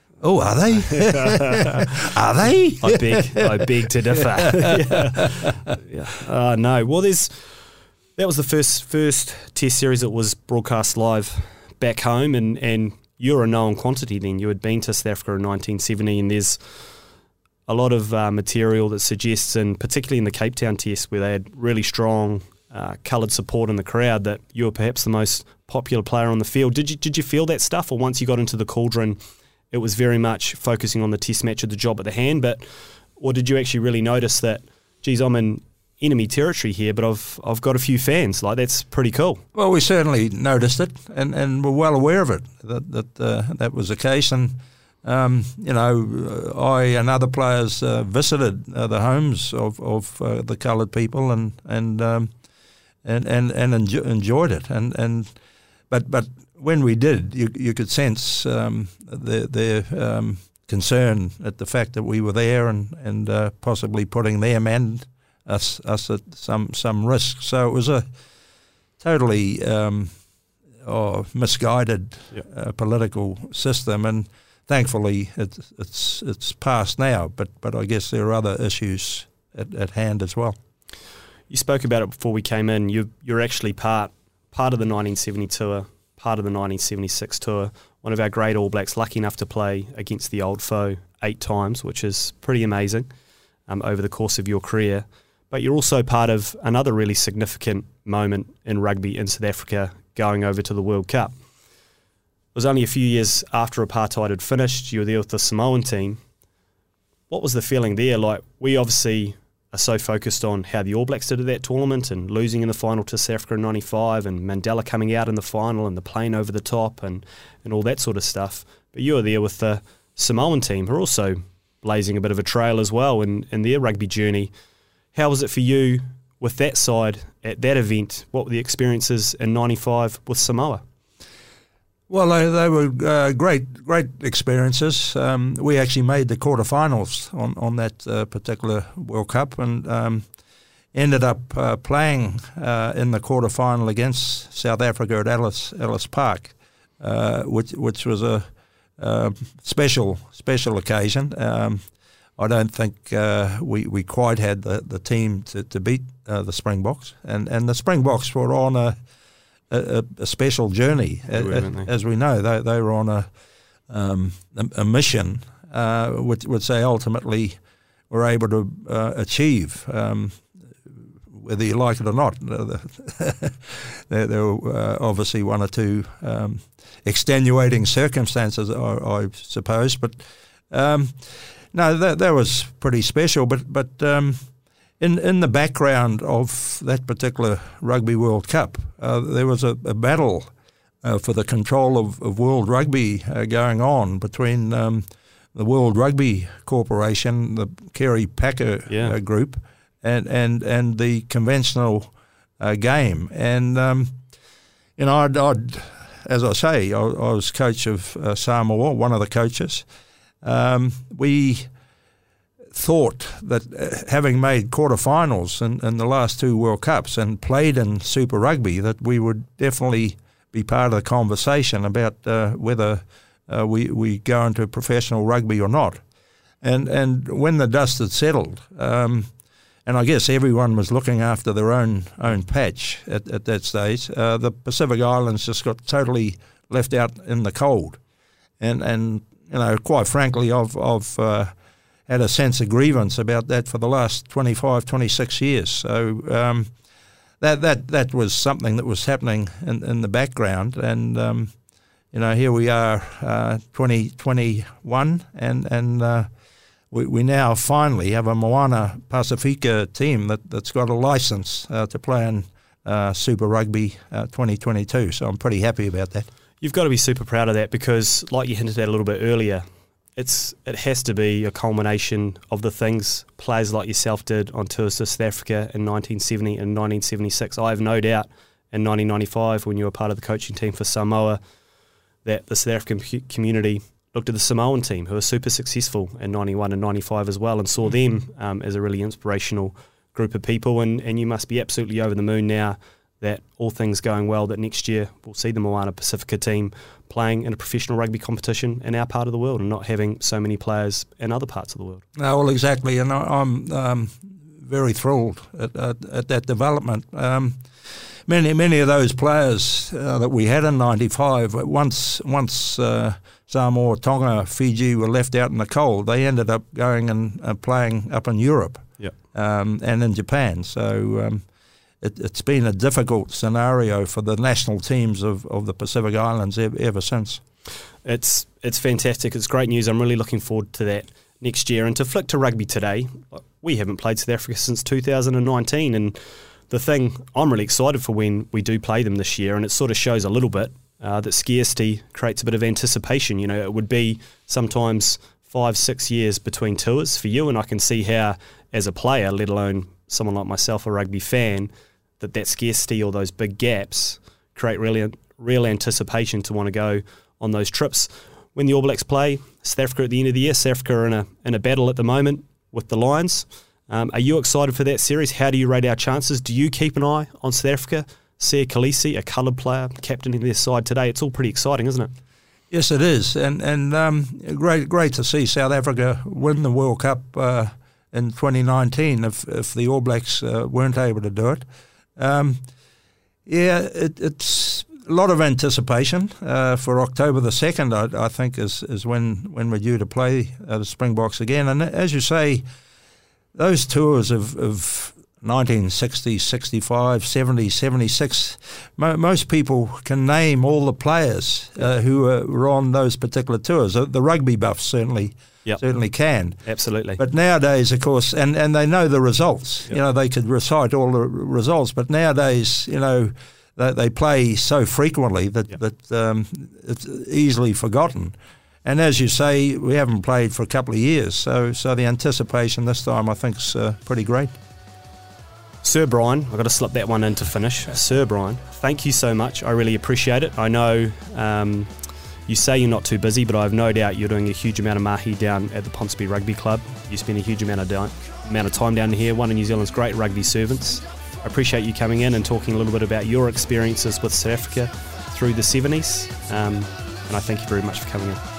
Oh, are they? are they? I beg, I beg to differ. yeah. yeah. Uh, no. Well, there's that was the first first Test series that was broadcast live back home, and and you're a known quantity. Then you had been to South Africa in 1970, and there's a lot of uh, material that suggests, and particularly in the Cape Town Test, where they had really strong uh, coloured support in the crowd, that you were perhaps the most popular player on the field. Did you did you feel that stuff, or once you got into the cauldron? it was very much focusing on the test match of the job at the hand. But or did you actually really notice that, geez, I'm in enemy territory here, but I've I've got a few fans. Like that's pretty cool. Well, we certainly noticed it, and, and we're well aware of it that that uh, that was the case. And um, you know, I and other players uh, visited uh, the homes of of uh, the coloured people, and and um, and and and enjo- enjoyed it. And and but but when we did, you, you could sense um, their, their um, concern at the fact that we were there and and uh, possibly putting them and us us at some some risk. So it was a totally um, oh, misguided yep. uh, political system, and thankfully it's it's it's passed now. But but I guess there are other issues at, at hand as well. You spoke about it before we came in. You you're actually part part of the 1970 tour part of the 1976 tour. One of our great All Blacks, lucky enough to play against the old foe eight times, which is pretty amazing um, over the course of your career. But you're also part of another really significant moment in rugby in South Africa going over to the World Cup. It was only a few years after apartheid had finished. You were there with the Samoan team. What was the feeling there? Like, we obviously are so focused on how the All Blacks did at that tournament and losing in the final to South Africa in 95 and Mandela coming out in the final and the plane over the top and, and all that sort of stuff. But you were there with the Samoan team who are also blazing a bit of a trail as well in, in their rugby journey. How was it for you with that side at that event? What were the experiences in 95 with Samoa? Well, they, they were uh, great, great experiences. Um, we actually made the quarterfinals on on that uh, particular World Cup, and um, ended up uh, playing uh, in the quarterfinal against South Africa at Ellis Ellis Park, uh, which which was a special special occasion. Um, I don't think uh, we, we quite had the, the team to, to beat the Springboks, and and the Springboks were on a a, a special journey. as we know, they, they were on a, um, a, a, mission, uh, which, which they ultimately were able to uh, achieve. Um, whether you like it or not, there, there were uh, obviously one or two um, extenuating circumstances, I, I suppose. But um, no, that, that was pretty special. But but um, in in the background of that particular Rugby World Cup, there was a, a battle uh, for the control of, of world rugby uh, going on between um, the World Rugby Corporation, the Kerry Packer uh, yeah. group, and, and and the conventional uh, game. And um, you know, I'd, I'd, as I say, I, I was coach of uh, Samoa, one of the coaches. Um, we thought that uh, having made quarterfinals in, in the last two World Cups and played in Super Rugby, that we would definitely be part of the conversation about uh, whether uh, we we go into professional rugby or not. And and when the dust had settled, um, and I guess everyone was looking after their own own patch at, at that stage, uh, the Pacific Islands just got totally left out in the cold. And and you know, quite frankly, I've I've uh, had a sense of grievance about that for the last 25, 26 years. So um, that that that was something that was happening in, in the background, and um, you know here we are, uh, 2021, and and uh, we, we now finally have a Moana Pacifica team that that's got a license uh, to play in uh, Super Rugby uh, 2022. So I'm pretty happy about that. You've got to be super proud of that because, like you hinted at a little bit earlier, it's it has to be a culmination of the things players like yourself did on tours to South Africa in 1970 and 1976. I have no doubt in 1995 when you were part of the coaching team for Samoa that the South African community looked at the Samoan team who were super successful in 91 and 95 as well and saw them um, as a really inspirational group of people and, and you must be absolutely over the moon now that all things going well, that next year we'll see the Moana Pacifica team playing in a professional rugby competition in our part of the world and not having so many players in other parts of the world. No, well, exactly, and I, am um, very thrilled at, at, at that development. Um, many many of those players uh, that we had in '95, once once uh, Samoa, Tonga, Fiji were left out in the cold, they ended up going and uh, playing up in Europe yep. um, and in Japan. So. It, has been a difficult scenario for the national teams of, of the Pacific Islands ever, ever since. It's it's fantastic. It's great news. I'm really looking forward to that next year. And to flick to rugby today, we haven't played South Africa since 2019. And the thing I'm really excited for when we do play them this year, and it sort of shows a little bit uh, that scarcity creates a bit of anticipation. You know, it would be sometimes five, six years between tours for you, and I can see how, as a player, let alone someone like myself, a rugby fan, that that scarcity or those big gaps create really real anticipation to want to go on those trips. When the All Blacks play South Africa at the end of the year, South Africa are in a in a battle at the moment with the Lions. Um, are you excited for that series? How do you rate our chances? Do you keep an eye on South Africa? Siya Kolisi, a coloured player, captaining their side today. It's all pretty exciting, isn't it? Yes, it is, and and um, great great to see South Africa win the World Cup uh, in 2019. If if the All Blacks uh, weren't able to do it, um, yeah, it, it's a lot of anticipation uh, for October the second. I, I, think is is when when we're due to play uh, the Springboks again. And as you say, those tours of, of 1960, 65, 70, 76, mo- most people can name all the players uh, who were on those particular tours. The rugby buffs certainly Yep. certainly can. Absolutely. But nowadays, of course, and, and they know the results. Yep. You know, they could recite all the results. But nowadays, you know, they, they play so frequently that, yep. that um, it's easily forgotten. And as you say, we haven't played for a couple of years. So, so the anticipation this time, I think, is uh, pretty great. Sir Bryan, I've got to slip that one in to finish. Sir Bryan, thank you so much. I really appreciate it. I know um, you say you're not too busy, but I have no doubt you're doing a huge amount of mahi down at the Ponsonby Rugby Club. You spend a huge amount of, down, amount of time down here, one of New Zealand's great rugby servants. I appreciate you coming in and talking a little bit about your experiences with South Africa through the 70s. Um, and I thank you very much for coming in.